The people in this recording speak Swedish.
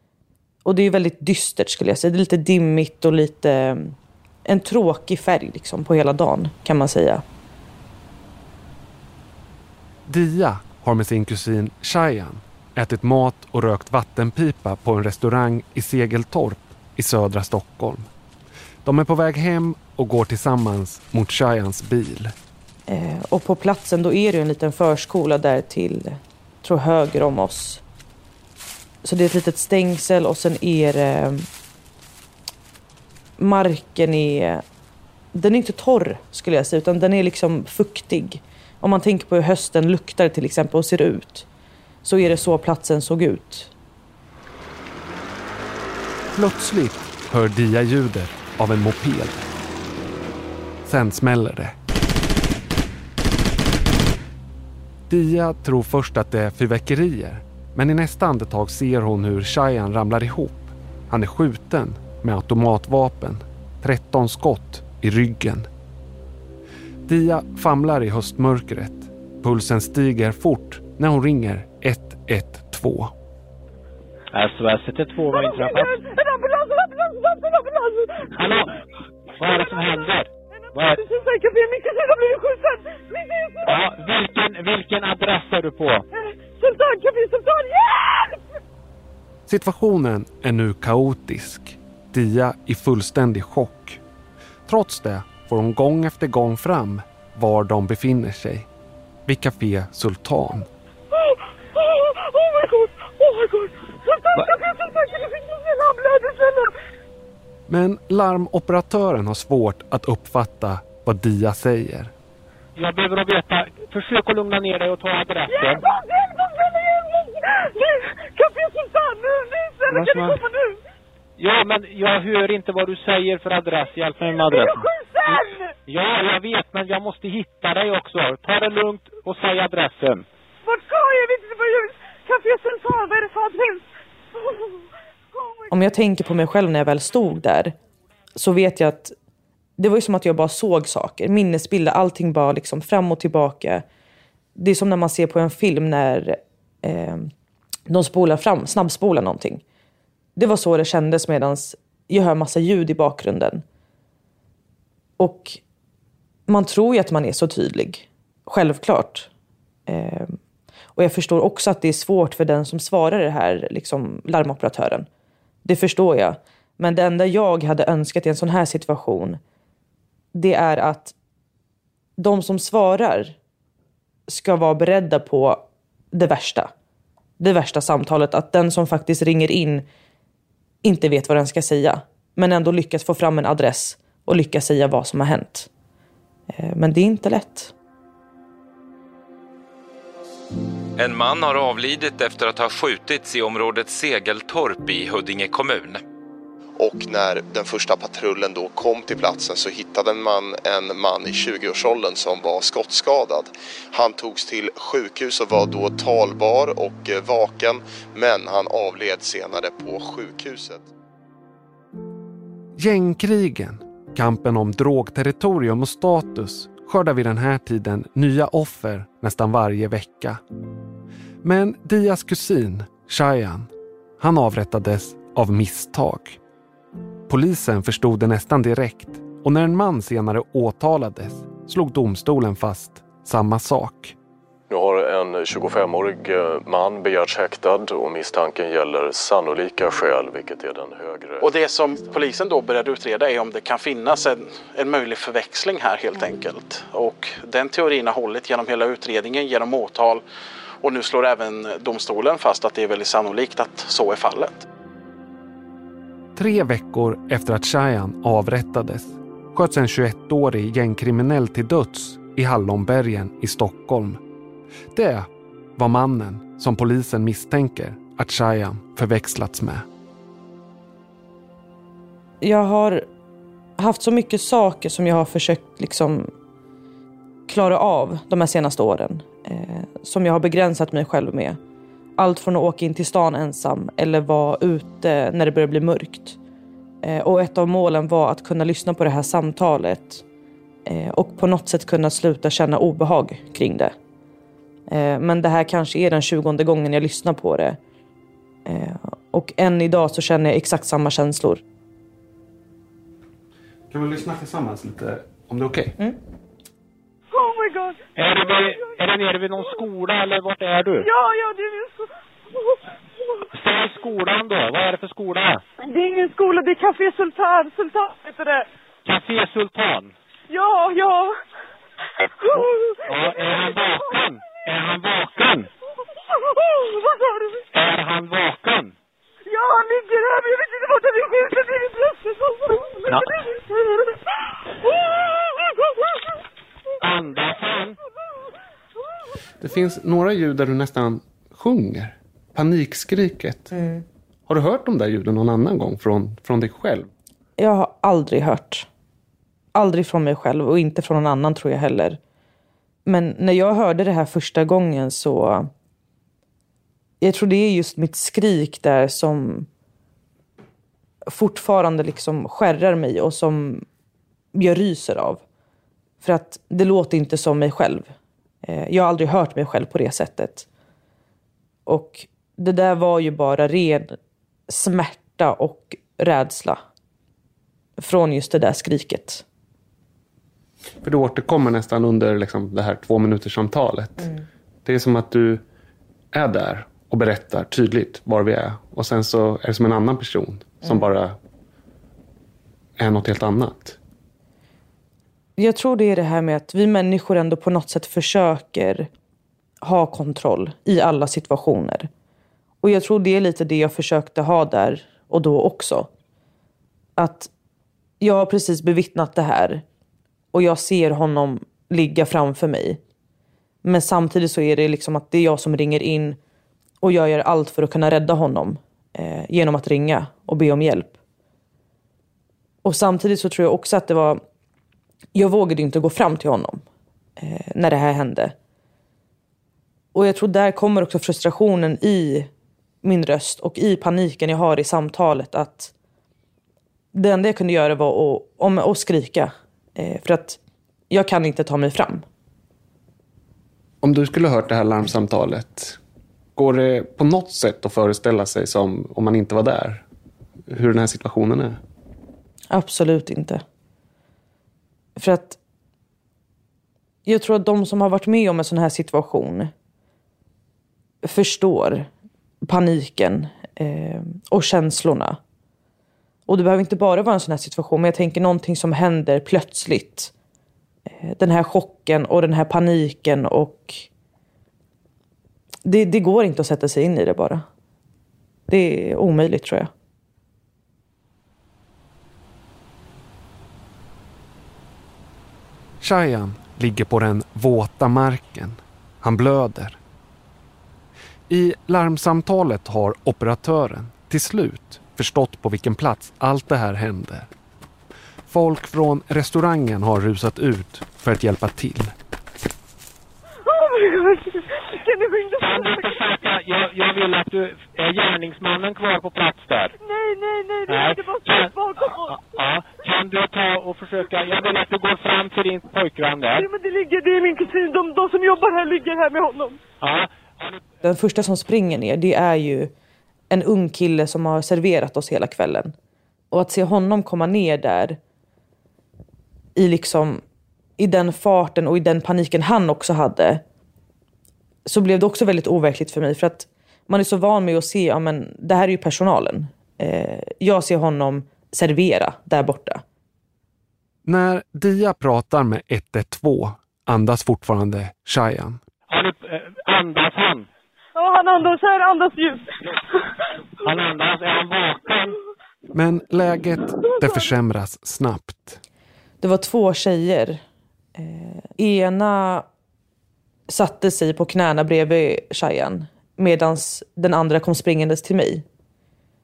Och det är väldigt dystert skulle jag säga. Det är lite dimmigt och lite... En tråkig färg liksom på hela dagen kan man säga. Dia har med sin kusin Shayan ätit mat och rökt vattenpipa på en restaurang i Segeltorp i södra Stockholm. De är på väg hem och går tillsammans mot Shayans bil. Eh, och på platsen då är det en liten förskola där till, tror höger om oss. Så det är ett litet stängsel och sen är det... Marken är... Den är inte torr skulle jag säga, utan den är liksom fuktig. Om man tänker på hur hösten luktar till exempel och ser ut. Så är det så platsen såg ut. Plötsligt hör Dia ljudet av en moped. Sen smäller det. Dia tror först att det är fyrverkerier men i nästa andetag ser hon hur Shayan ramlar ihop. Han är skjuten med automatvapen. 13 skott i ryggen. Dia famlar i höstmörkret. Pulsen stiger fort när hon ringer 112. SOS 112, vad har inträffat? En en en! Hallå? Vad är det som händer? Vad är... Har blivit skjutsad! Mitt i Ja, vilken, vilken adress är du på? Sultancafé, Sultan, hjälp! Situationen är nu kaotisk. Dia i fullständig chock. Trots det får hon gång efter gång fram var de befinner sig. Vid Café Sultan. Oh, oh, oh my god, oh my god! Sultancafé, Sultancafé, det finns ingen ambulans, snälla! Men larmoperatören har svårt att uppfatta vad Dia säger. Jag behöver att veta. Försök att lugna ner dig och ta adressen. Ja, men jag hör inte vad du säger för adress. Hjälp mig med adressen. Ja, jag vet, men jag måste hitta dig också. Ta det lugnt och säg adressen. Vart ska jag? Jag vet inte vad jag. Café Sultan, vad är det för adress? Om jag tänker på mig själv när jag väl stod där så vet jag att det var ju som att jag bara såg saker. Minnesbilder, allting bara liksom fram och tillbaka. Det är som när man ser på en film när eh, de spolar fram, snabbspolar någonting. Det var så det kändes medan jag hör massa ljud i bakgrunden. Och man tror ju att man är så tydlig. Självklart. Eh, och jag förstår också att det är svårt för den som svarar det här, liksom larmoperatören. Det förstår jag. Men det enda jag hade önskat i en sån här situation, det är att de som svarar ska vara beredda på det värsta. Det värsta samtalet. Att den som faktiskt ringer in inte vet vad den ska säga. Men ändå lyckas få fram en adress och lyckas säga vad som har hänt. Eh, men det är inte lätt. En man har avlidit efter att ha skjutits i området Segeltorp i Huddinge kommun. Och när den första patrullen då kom till platsen så hittade man en man i 20-årsåldern som var skottskadad. Han togs till sjukhus och var då talbar och eh, vaken men han avled senare på sjukhuset. Gängkrigen, kampen om drogterritorium och status skördar vid den här tiden nya offer nästan varje vecka. Men Dias kusin, Shayan, han avrättades av misstag. Polisen förstod det nästan direkt och när en man senare åtalades slog domstolen fast samma sak. Nu har en 25-årig eh, man begärts häktad och misstanken gäller sannolika skäl, vilket är den högre. Och det som polisen då började utreda är om det kan finnas en, en möjlig förväxling här helt enkelt. Och den teorin har hållit genom hela utredningen, genom åtal och nu slår även domstolen fast att det är väldigt sannolikt att så är fallet. Tre veckor efter att Shayan avrättades sköts en 21-årig gängkriminell till döds i Hallonbergen i Stockholm. Det var mannen som polisen misstänker att Shayan förväxlats med. Jag har haft så mycket saker som jag har försökt liksom klara av de här senaste åren. Eh, som jag har begränsat mig själv med. Allt från att åka in till stan ensam eller vara ute när det börjar bli mörkt. Eh, och ett av målen var att kunna lyssna på det här samtalet eh, och på något sätt kunna sluta känna obehag kring det. Eh, men det här kanske är den tjugonde gången jag lyssnar på det. Eh, och än idag så känner jag exakt samma känslor. Kan vi lyssna tillsammans lite, om det är okej? Mm. God! Är det, vid, är det nere vid någon skola eller vart är du? Ja, ja, det är min skola. Säg skolan då. Vad är det för skola? Det är ingen skola, det är Café Sultan. Sultan heter det. Café Sultan. Ja, ja. Ja, är han vaken? Är han vaken? Vad sa du? Är han vaken? Ja, han ligger här, men jag vet inte vart han är skjuten. Det är mitt bröst. Ja. Andas han? Det finns några ljud där du nästan sjunger. Panikskriket. Har du hört de där ljuden någon annan gång från, från dig själv? Jag har aldrig hört. Aldrig från mig själv och inte från någon annan tror jag heller. Men när jag hörde det här första gången så... Jag tror det är just mitt skrik där som fortfarande liksom skärrar mig och som jag ryser av. För att det låter inte som mig själv. Eh, Jag har aldrig hört mig själv på det sättet. Och det där var ju bara ren smärta och rädsla. Från just det där skriket. För du återkommer nästan under liksom det här två minuters samtalet. Det är som att du är där och berättar tydligt var vi är. Och sen så är det som en annan person som bara är något helt annat. Jag tror det är det här med att vi människor ändå på något sätt försöker ha kontroll i alla situationer. Och jag tror det är lite det jag försökte ha där och då också. Att jag har precis bevittnat det här och jag ser honom ligga framför mig. Men samtidigt så är det liksom att det är jag som ringer in och jag gör allt för att kunna rädda honom eh, genom att ringa och be om hjälp. Och samtidigt så tror jag också att det var jag vågade inte gå fram till honom eh, när det här hände. Och jag tror där kommer också frustrationen i min röst och i paniken jag har i samtalet att det enda jag kunde göra var att, om, att skrika. Eh, för att jag kan inte ta mig fram. Om du skulle ha hört det här larmsamtalet, går det på något sätt att föreställa sig som om man inte var där? Hur den här situationen är? Absolut inte. För att jag tror att de som har varit med om en sån här situation förstår paniken eh, och känslorna. Och det behöver inte bara vara en sån här situation, men jag tänker någonting som händer plötsligt. Eh, den här chocken och den här paniken och det, det går inte att sätta sig in i det bara. Det är omöjligt tror jag. Shayan ligger på den våta marken. Han blöder. I larmsamtalet har operatören till slut förstått på vilken plats allt det här hände. Folk från restaurangen har rusat ut för att hjälpa till. Oh my god! Kan du skynda Kan du försöka, jag, jag vill att du, är gärningsmannen kvar på plats där? Nej, nej, nej, det Nej. är bara stopp bakom oss. Ja, kan du ta och försöka, jag vill att du går fram till din pojkvän Ja, där. men det ligger, det är min kusin. De, de som jobbar här ligger här med honom. Ja, Den första som springer ner, det är ju en ung kille som har serverat oss hela kvällen. Och att se honom komma ner där i liksom i den farten och i den paniken han också hade så blev det också väldigt overkligt för mig för att man är så van med att se, ja men det här är ju personalen. Eh, jag ser honom servera där borta. När Dia pratar med 112 andas fortfarande Shayan. eh, andas han? Ja, han andas här, andas djupt. Han andas, är han vaken? Men läget det försämras snabbt. Det var två tjejer. Eh, ena satte sig på knäna bredvid Shayan medan den andra kom springandes till mig.